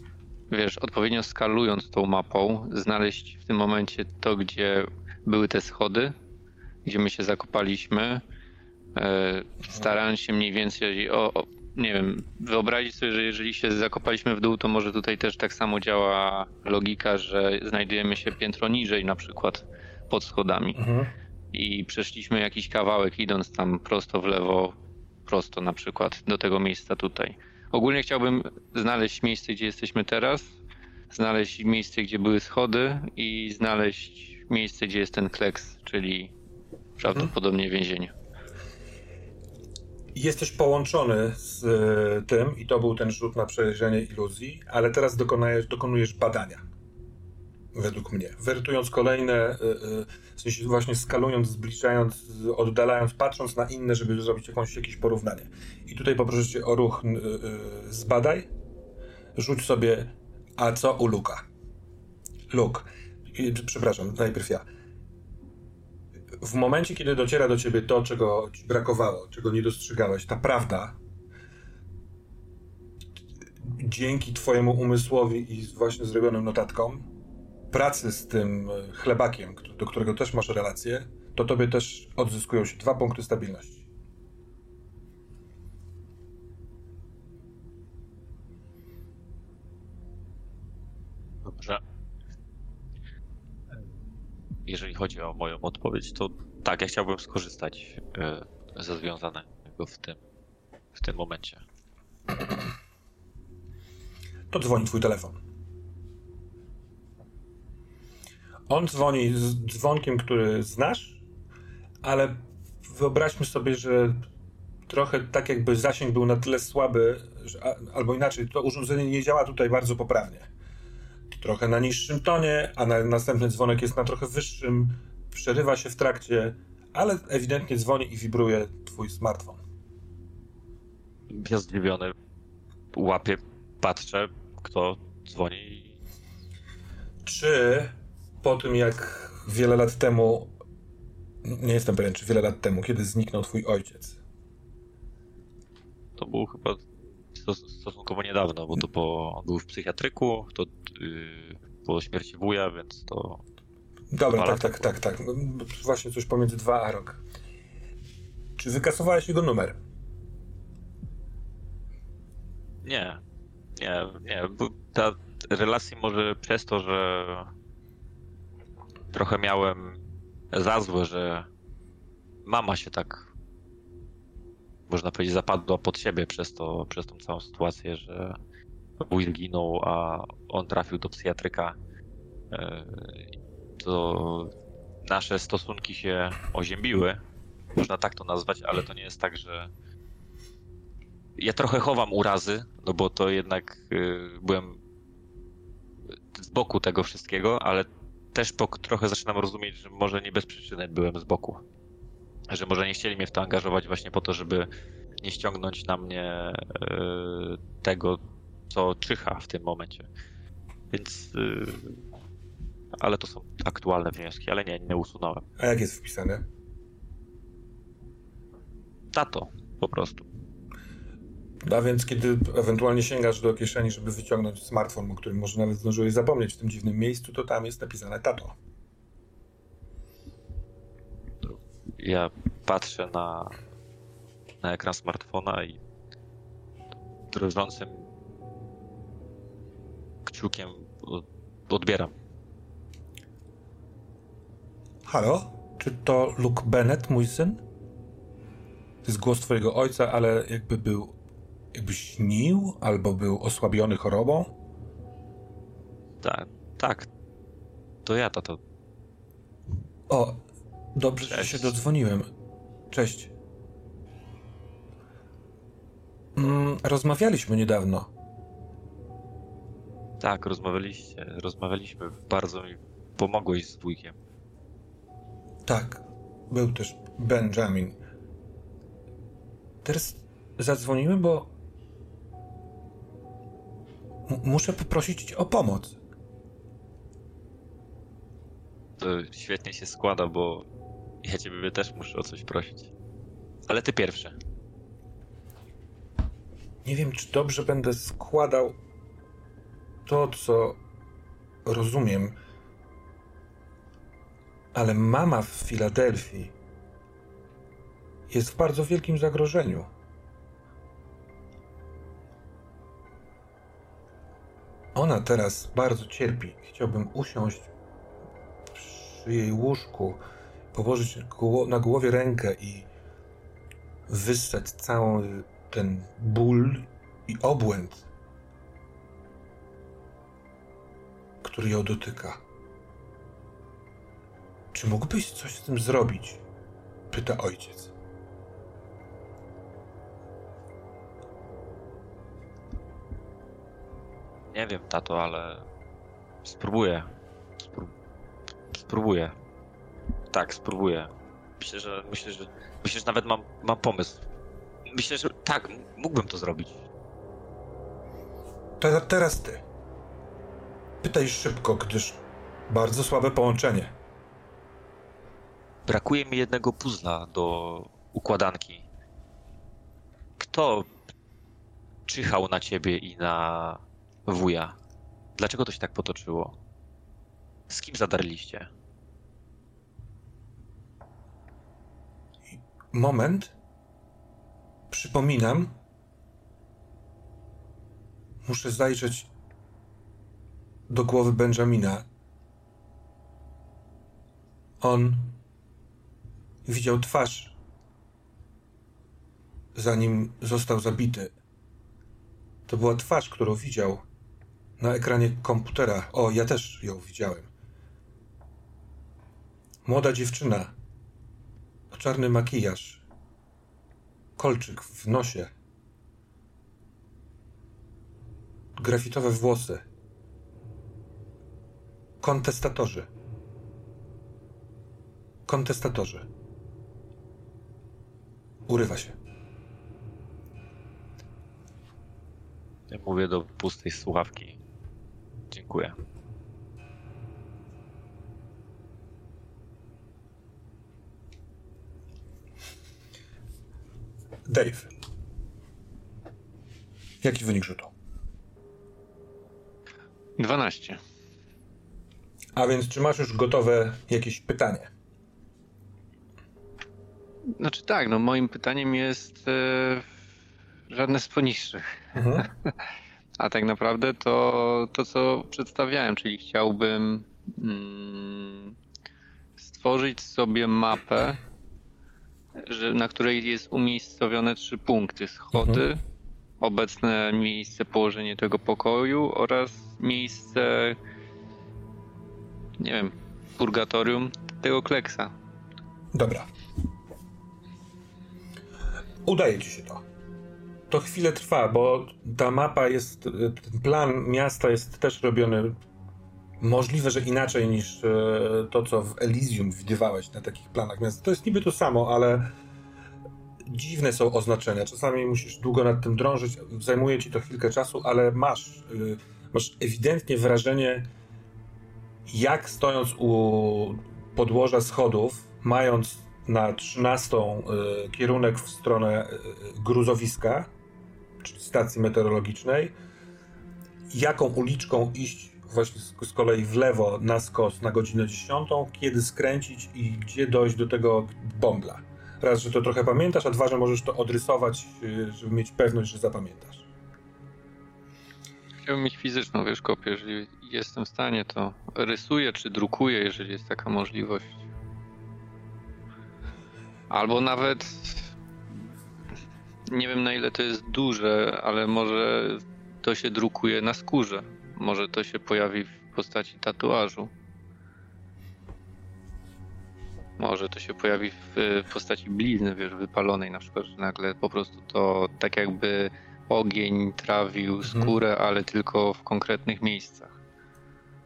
wiesz, odpowiednio skalując tą mapą, znaleźć w tym momencie to, gdzie były te schody, gdzie my się zakopaliśmy, starając się mniej więcej o, o, nie wiem, wyobrazić sobie, że jeżeli się zakopaliśmy w dół, to może tutaj też tak samo działa logika, że znajdujemy się piętro niżej na przykład pod schodami. Mhm. I przeszliśmy jakiś kawałek idąc tam prosto w lewo, prosto na przykład do tego miejsca tutaj. Ogólnie chciałbym znaleźć miejsce, gdzie jesteśmy teraz, znaleźć miejsce, gdzie były schody i znaleźć miejsce, gdzie jest ten kleks, czyli prawdopodobnie więzienie. Jesteś połączony z e, tym i to był ten rzut na przejrzenie iluzji, ale teraz dokonujesz, dokonujesz badania. Według mnie. Wertując kolejne, e, e, w sensie właśnie skalując, zbliżając, oddalając, patrząc na inne, żeby zrobić jakąś, jakieś porównanie. I tutaj poproszę cię o ruch zbadaj. Rzuć sobie, a co u Luka? Luke. I, przepraszam, najpierw ja w momencie, kiedy dociera do ciebie to, czego ci brakowało, czego nie dostrzegałeś, ta prawda, dzięki twojemu umysłowi i właśnie zrobionym notatkom, pracy z tym chlebakiem, do którego też masz relację, to tobie też odzyskują się dwa punkty stabilności. Jeżeli chodzi o moją odpowiedź, to tak, ja chciałbym skorzystać e, ze związanego w tym, w tym momencie. to dzwoni twój telefon. On dzwoni z dzwonkiem, który znasz, ale wyobraźmy sobie, że trochę tak jakby zasięg był na tyle słaby, że, albo inaczej, to urządzenie nie działa tutaj bardzo poprawnie. Trochę na niższym tonie, a na, następny dzwonek jest na trochę wyższym, przerywa się w trakcie, ale ewidentnie dzwoni i wibruje twój smartfon. Ja zdziwiony łapię, patrzę, kto dzwoni. Czy po tym, jak wiele lat temu, nie jestem pewien, czy wiele lat temu, kiedy zniknął twój ojciec, To był chyba stosunkowo niedawno, bo to po, on był w psychiatryku, to yy, po śmierci wuja, więc to Dobra, tak, tak, tak, tak. No, Właśnie coś pomiędzy dwa a rok. Czy wykasowałeś jego numer? Nie, nie, nie. Ta relacja może przez to, że trochę miałem za złe, że mama się tak, można powiedzieć, zapadła pod siebie przez to, przez tą całą sytuację, że wuj zginął, a on trafił do psychiatryka. E, to nasze stosunki się oziębiły. Można tak to nazwać, ale to nie jest tak, że. Ja trochę chowam urazy, no bo to jednak y, byłem z boku tego wszystkiego, ale też po, trochę zaczynam rozumieć, że może nie bez przyczyny byłem z boku. Że może nie chcieli mnie w to angażować właśnie po to, żeby nie ściągnąć na mnie y, tego, co czyha w tym momencie. Więc. Y, ale to są aktualne wnioski, ale nie, nie usunąłem. A jak jest wpisane? Tato, po prostu. A więc kiedy ewentualnie sięgasz do kieszeni, żeby wyciągnąć smartfon, o którym może nawet zdążyłeś zapomnieć w tym dziwnym miejscu, to tam jest napisane tato. Ja patrzę na, na ekran smartfona i drżącym kciukiem odbieram. Halo? Czy to Luke Bennett, mój syn? To jest głos twojego ojca, ale jakby był. jakby śnił, albo był osłabiony chorobą? Tak, tak. To ja, tato. O, dobrze, że Cześć. się dodzwoniłem. Cześć. Mm, rozmawialiśmy niedawno. Tak, rozmawialiście, rozmawialiśmy. Bardzo mi pomogłeś z wujkiem. Tak, był też Benjamin. Teraz zadzwoniłem, bo M- muszę poprosić cię o pomoc. To świetnie się składa, bo ja ciebie też muszę o coś prosić. Ale ty pierwszy. Nie wiem, czy dobrze będę składał to, co rozumiem, ale mama w Filadelfii jest w bardzo wielkim zagrożeniu. Ona teraz bardzo cierpi. Chciałbym usiąść przy jej łóżku, położyć na głowie rękę i wyssać cały ten ból i obłęd, który ją dotyka. Czy mógłbyś coś z tym zrobić? Pyta ojciec. Nie wiem, tato, ale spróbuję. Spró- spróbuję. Tak, spróbuję. Myślę, że myślę, że myślę, że nawet mam, mam pomysł. Myślę, że tak, mógłbym to zrobić. Te, teraz ty. Pytaj szybko, gdyż bardzo słabe połączenie. Brakuje mi jednego puzla do układanki. Kto czyhał na ciebie i na wuja? Dlaczego to się tak potoczyło? Z kim zadarliście? Moment. Przypominam. Muszę zajrzeć do głowy Benjamina. On widział twarz, zanim został zabity. To była twarz, którą widział na ekranie komputera. O, ja też ją widziałem. Młoda dziewczyna czarny makijaż, kolczyk w nosie, grafitowe włosy, kontestatorzy. Kontestatorzy. Urywa się. Ja mówię do pustej słuchawki. Dziękuję. Dave. Jaki wynik rzutu? 12. A więc czy masz już gotowe jakieś pytanie? Znaczy tak, no moim pytaniem jest e, żadne z poniższych. Mhm. A tak naprawdę to, to co przedstawiałem, czyli chciałbym mm, stworzyć sobie mapę, że, na której jest umiejscowione trzy punkty. Schody, obecne miejsce, położenie tego pokoju oraz miejsce, nie wiem, purgatorium tego kleksa. Dobra. Udaje ci się to. To chwilę trwa, bo ta mapa jest, ten plan miasta jest też robiony możliwe, że inaczej niż e, to, co w Elysium widywałeś na takich planach miasta. To jest niby to samo, ale dziwne są oznaczenia. Czasami musisz długo nad tym drążyć, zajmuje ci to chwilkę czasu, ale masz, y, masz ewidentnie wrażenie, jak stojąc u podłoża schodów, mając na 13 y, kierunek w stronę gruzowiska, czyli stacji meteorologicznej, jaką uliczką iść właśnie z, kolei w lewo na skos na godzinę 10, kiedy skręcić i gdzie dojść do tego bąbla. Raz, że to trochę pamiętasz, a dwa, że możesz to odrysować, y, żeby mieć pewność, że zapamiętasz. Chciałbym mieć fizyczną, wiesz, kopię. Jeżeli jestem w stanie, to rysuję czy drukuję, jeżeli jest taka możliwość. Albo nawet nie wiem na ile to jest duże, ale może to się drukuje na skórze. Może to się pojawi w postaci tatuażu. Może to się pojawi w postaci blizny, wiesz, wypalonej na przykład, że nagle po prostu to tak jakby ogień trawił mhm. skórę, hmm. ale tylko w konkretnych miejscach.